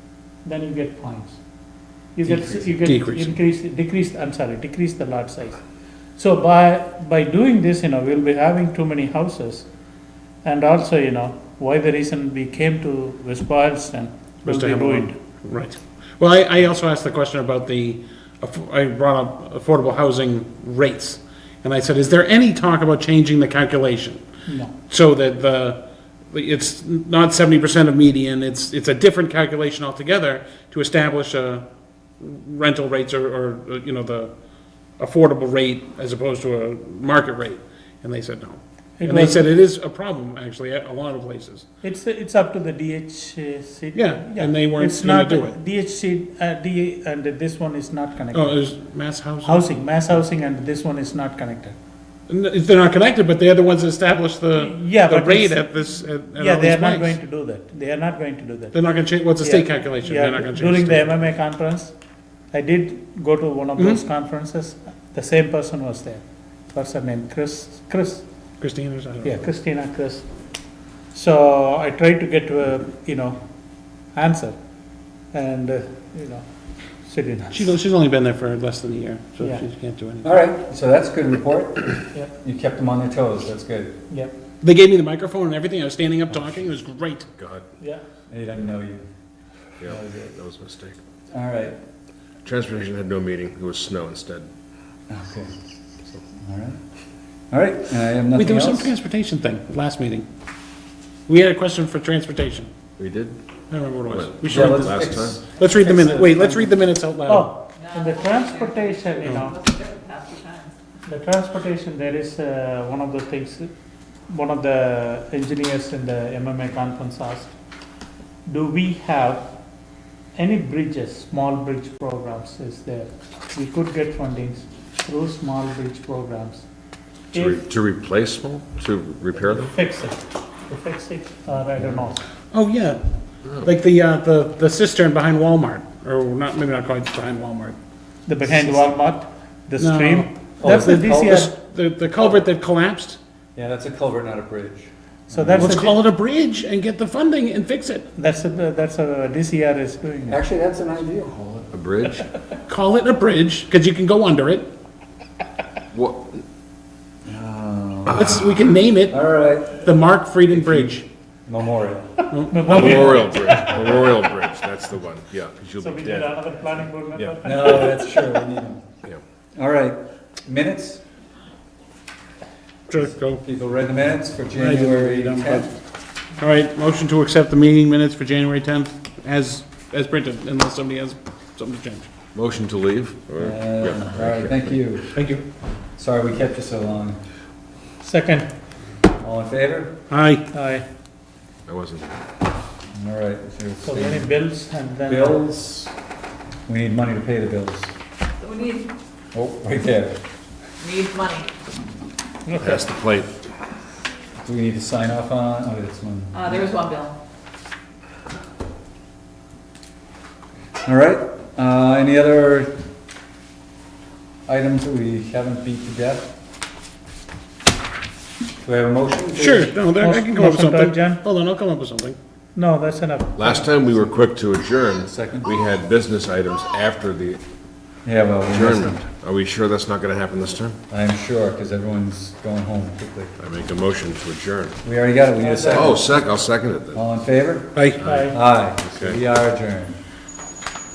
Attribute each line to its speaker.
Speaker 1: then you get points. You get,
Speaker 2: Decrease.
Speaker 1: you get
Speaker 3: Decrease.
Speaker 1: increase, decrease, I'm sorry, decrease the lot size. So by, by doing this, you know, we'll be having too many houses. And also, you know, why the reason we came to West Boylston will
Speaker 3: Was to
Speaker 1: be
Speaker 3: have a lot.
Speaker 1: ruined.
Speaker 3: Right. Well, I, I also asked the question about the, aff- I brought up affordable housing rates. And I said, is there any talk about changing the calculation?
Speaker 1: No,
Speaker 3: So that the, it's not seventy percent of median, it's, it's a different calculation altogether to establish a rental rates or, or, you know, the affordable rate as opposed to a market rate. And they said no.
Speaker 1: It
Speaker 3: And they
Speaker 1: was-
Speaker 3: said it is a problem, actually, at a lot of places.
Speaker 1: it's, it's up to the DHC.
Speaker 3: Yeah, and they weren't
Speaker 1: It's
Speaker 3: gonna
Speaker 1: not-
Speaker 3: do it.
Speaker 1: DHC, uh, D, and this one is not connected.
Speaker 3: Oh, it was mass housing?
Speaker 1: Housing, mass housing, and this one is not connected.
Speaker 3: N- if They're not connected, but they're the ones that established the,
Speaker 1: Yeah,
Speaker 3: the
Speaker 1: but
Speaker 3: rate
Speaker 1: it's-
Speaker 3: at this, at at all these
Speaker 1: Yeah, they are not going
Speaker 3: banks.
Speaker 1: to do that. They are not going to do that.
Speaker 3: They're not gonna change, what's the state calculation?
Speaker 1: Yeah,
Speaker 3: They're not gonna change.
Speaker 1: During the
Speaker 3: state. Mm-hmm.
Speaker 1: MMA conference, I did go to one of those conferences. The same person was there. Person named Chris, Chris,
Speaker 3: Christine or something?
Speaker 1: yeah, Christina Chris. So I tried to get, uh, you know, answer and, uh, you know, she didn't.
Speaker 3: She's, she's only been there for less than a year, so
Speaker 1: Yeah.
Speaker 3: she can't do anything.
Speaker 2: All right, so that's a good report.
Speaker 1: Yep.
Speaker 2: You kept them on their toes, that's good.
Speaker 1: Yeah,
Speaker 3: They gave me the microphone and everything, I was standing up talking, it was great.
Speaker 4: God,
Speaker 1: yeah.
Speaker 2: They didn't know you.
Speaker 4: yeah, that was a mistake.
Speaker 2: All right,
Speaker 4: Transportation had no meeting, it was snow instead.
Speaker 2: okay. All right. All right, and I have
Speaker 3: Wait, there
Speaker 2: nothing
Speaker 3: was some
Speaker 2: else.
Speaker 3: transportation thing, last meeting. We had a question for transportation,
Speaker 4: We did?
Speaker 3: I don't remember what it was. We
Speaker 2: Yeah,
Speaker 3: should read
Speaker 2: let's
Speaker 3: the-
Speaker 4: Last
Speaker 2: fix-
Speaker 4: time.
Speaker 3: Let's read the
Speaker 2: fix
Speaker 3: minute,
Speaker 2: the-
Speaker 3: wait, let's read the minutes out loud.
Speaker 1: Oh, and the transportation, you know, The transportation, there is uh, one of the things, one of the engineers in the MMA conference asked, do we have any bridges, small bridge programs is there? We could get fundings through small bridge programs.
Speaker 4: To
Speaker 1: If
Speaker 4: re- to replace them, to repair them?
Speaker 1: fix it, to fix it, or I don't know.
Speaker 3: Oh, yeah, like the, uh, the, the cistern behind Walmart, or not, maybe not quite behind Walmart.
Speaker 1: The behind Walmart, the
Speaker 3: No.
Speaker 1: stream,
Speaker 2: Oh,
Speaker 1: that's the
Speaker 2: is it called-
Speaker 1: DCR,
Speaker 3: The, the culvert that collapsed,
Speaker 2: Yeah, that's a culvert, not a bridge.
Speaker 1: so that's,
Speaker 3: let's
Speaker 1: the-
Speaker 3: call it a bridge and get the funding and fix it.
Speaker 1: that's, the- that's a DCR is doing it.
Speaker 2: Actually, that's an idea.
Speaker 4: A bridge?
Speaker 3: Call it a bridge, because you can go under it.
Speaker 4: What,
Speaker 3: Let's, we can name it
Speaker 2: All right,
Speaker 3: the Mark Frieden Bridge.
Speaker 2: memorial.
Speaker 4: Memorial Bridge, Memorial Bridge, that's the one, yeah, because
Speaker 1: So
Speaker 4: you'll
Speaker 1: we
Speaker 4: be
Speaker 1: did
Speaker 4: dead.
Speaker 1: another planning board member.
Speaker 4: Yeah.
Speaker 2: No, that's true, we need them.
Speaker 4: Yeah.
Speaker 2: All right, minutes?
Speaker 3: Sure, go.
Speaker 2: People read the minutes for
Speaker 3: didn't
Speaker 2: January
Speaker 3: read them, but-
Speaker 2: 10th?
Speaker 3: All right, motion to accept the meeting minutes for January 10th as, as printed, unless somebody has something to change.
Speaker 4: Motion to leave? Or-
Speaker 2: Uh,
Speaker 4: yeah,
Speaker 2: All right, thank you.
Speaker 3: Thank you.
Speaker 2: Sorry we kept you so long.
Speaker 1: Second,
Speaker 2: All in favor?
Speaker 3: Aye.
Speaker 1: aye.
Speaker 4: I wasn't.
Speaker 2: All right. so it's-
Speaker 1: So many bills and then.
Speaker 2: Bills, we need money to pay the bills.
Speaker 5: We need,
Speaker 2: Oh, right there.
Speaker 5: need money.
Speaker 4: Pass the plate.
Speaker 2: Do we need to sign off on, oh, that's one.
Speaker 5: Uh, there was one bill.
Speaker 2: All right, uh, any other items that we haven't beat to death? Do we have a motion? to-
Speaker 3: Sure, no, there- I can come up with
Speaker 1: Motion to
Speaker 3: something.
Speaker 1: adjourn.
Speaker 3: Hold on, I'll come up with something.
Speaker 1: No, that's enough.
Speaker 4: Last time we were quick to adjourn,
Speaker 2: Second.
Speaker 4: we had business items after the
Speaker 2: Yeah, well, we missed
Speaker 4: adjournment.
Speaker 2: them.
Speaker 4: Are we sure that's not gonna happen this time?
Speaker 2: I'm sure, because everyone's going home quickly.
Speaker 4: I make a motion to adjourn.
Speaker 2: We already got it, we need a
Speaker 4: Oh,
Speaker 2: second.
Speaker 4: sec, I'll second it then.
Speaker 2: All in favor?
Speaker 3: Aye.
Speaker 1: Aye.
Speaker 2: Aye,
Speaker 4: Oh. Okay.
Speaker 2: we are adjourned.